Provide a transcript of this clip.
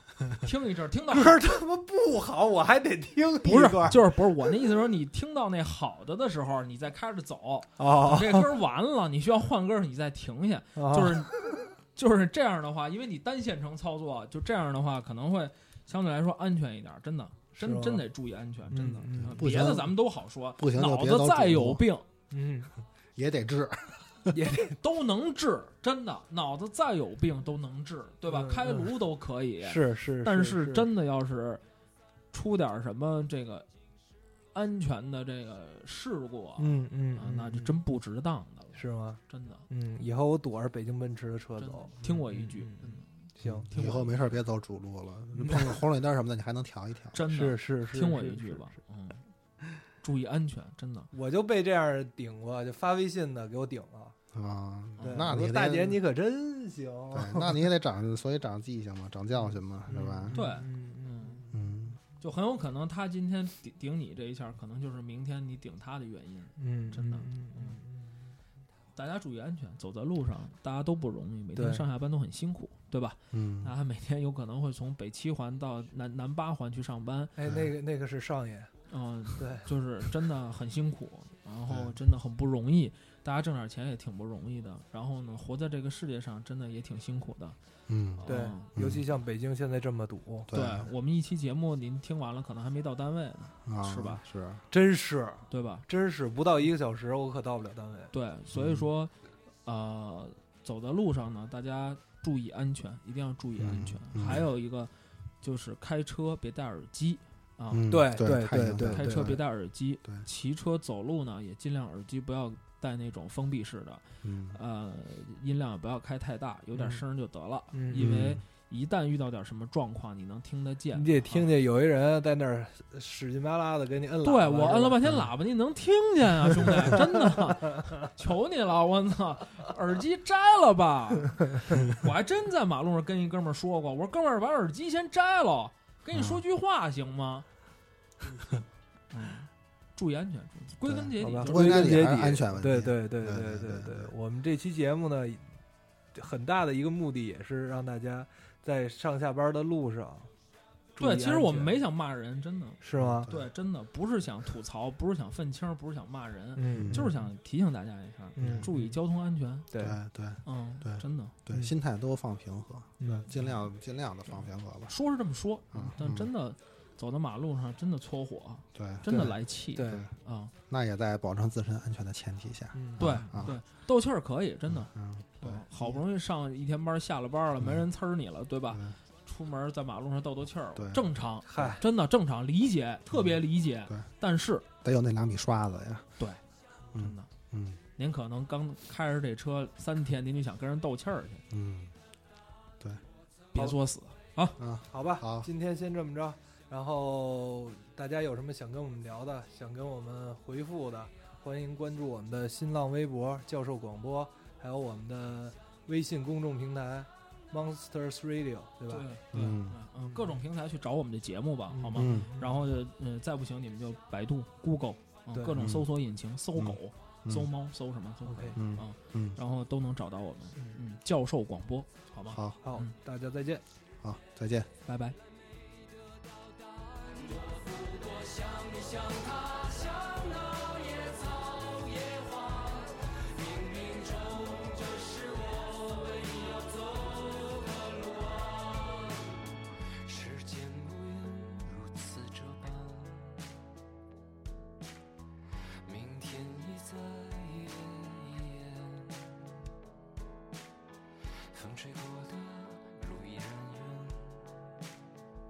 听一阵儿，听到歌儿 他妈不好，我还得听一不是段儿就是不是我那意思是说，你听到那好的的时候，你再开始走，哦，这歌儿完了，你需要换歌儿，你再停下，就就是 就是这样的话，因为你单线程操作，就这样的话可能会相对来说安全一点，真的，是真吗真得注意安全，真的。嗯嗯不别行的咱们都好说，不行就脑别子都再主有动病嗯，也得治。也得都能治，真的，脑子再有病都能治，对吧？嗯开颅都可以，是是，嗯但是是真的要是出点什么这个安全的这个事故啊，嗯嗯啊，嗯那就真不值当的了，是吗？真的。嗯，以后我躲着北京奔驰的车真的走，听我一句，嗯嗯嗯行，听以我后没事儿别走主路了，碰个红绿灯什么的，你还能调一调。真是的是是，听我是一句是吧是，嗯，注意安全，真的。我就被这样顶过，就发微信的给我顶了。啊对，那我你说得大姐你可真行，对，那你也得长，所以长记性嘛，长教训嘛，是吧嗯？对嗯嗯，嗯，嗯，就很有可能他今天顶顶你这一下，可能就是明天你顶他的原因。嗯，真的嗯嗯大家注意安全，走在路上大家都不容易，每天对上下班都很辛苦，对吧？嗯大家每天有可能会从北七环到南南八环去上班，哎，那个那个是上爷，嗯、对，就是真的很辛苦，然后嗯真的很不容易，大家挣点钱也挺不容易的，然后呢，活在这个世界上真的也挺辛苦的。嗯，对嗯尤其像北京现在这么堵，对我们一期节目您听完了，可能还没到单位呢，啊，是吧？是，真是对吧？真是不到一个小时，我可到不了单位。对，所以说，呃，走在路上呢，大家注意安全，一定要注意安全。嗯嗯还有一个就是开车别戴耳机啊，嗯对对对太对影响对了开车别戴耳机对，骑车走路呢也尽量耳机不要戴那种封闭式的，嗯呃，音量也不要开太大，有点嗯声儿就得了。嗯因为一旦遇到点什么状况，你能听得见，你得听啊。见有一人在那儿呃使劲巴拉的给你摁喇叭，对我摁了半天嗯喇叭，你能听见啊，兄弟，真的，求你了，我操，耳机摘了吧！我还真在马路上跟一哥们儿说过，我说哥们儿把耳机先摘了，跟你嗯说句话行吗？嗯，注意安全，注意归根结好底吧，就是归归根根结结底还底是安全问题对对对对对对对对，我们这期节目呢，很大的一个目的也是让大家在上下班的路上注意对，安全，其实我们嗯没想骂人，真的，是吗？对对，真的不是想吐槽，不是想愤青，不是想骂人，嗯，就是想提醒大家一下，嗯注意交通安全。对对嗯，对真的对，嗯心态都放平和，嗯尽量尽量的放平和吧。说是这么说啊，但嗯真的走到马路上真的搓火，对，真的对来气。对对啊，那也在保证自身安全的前提下。嗯对啊对，斗气儿可以，真的。嗯，对啊，好不容易上一天班，下了班了，嗯没人呲儿你了，对吧？对出门在马路上斗斗气儿对，嗯正常，嗨，真的正常，理解，特别理解对。但是得有那两米刷子呀。对，嗯真的，嗯您可能刚开着这车三天，您就想跟人斗气儿去，嗯，别作死。啊，好吧，好今天先这么着。然后大家有什么想跟我们聊的，想跟我们回复的，欢迎关注我们的新浪微博“教授广播”，还有我们的微信公众平台 “Monsters Radio”，对吧？对，嗯嗯，各种平台去找我们的节目吧，嗯好吗？嗯，然后就嗯，再不行你们就百度、Google，嗯对各种嗯搜索引擎搜狗、嗯搜猫、搜什么搜狗 OK，嗯啊，嗯，然后都能找到我们。嗯，嗯，教授广播，好吗？好好嗯，大家再见。好，再见。拜拜。世间无缘如此这般，明天已在眼前，风吹过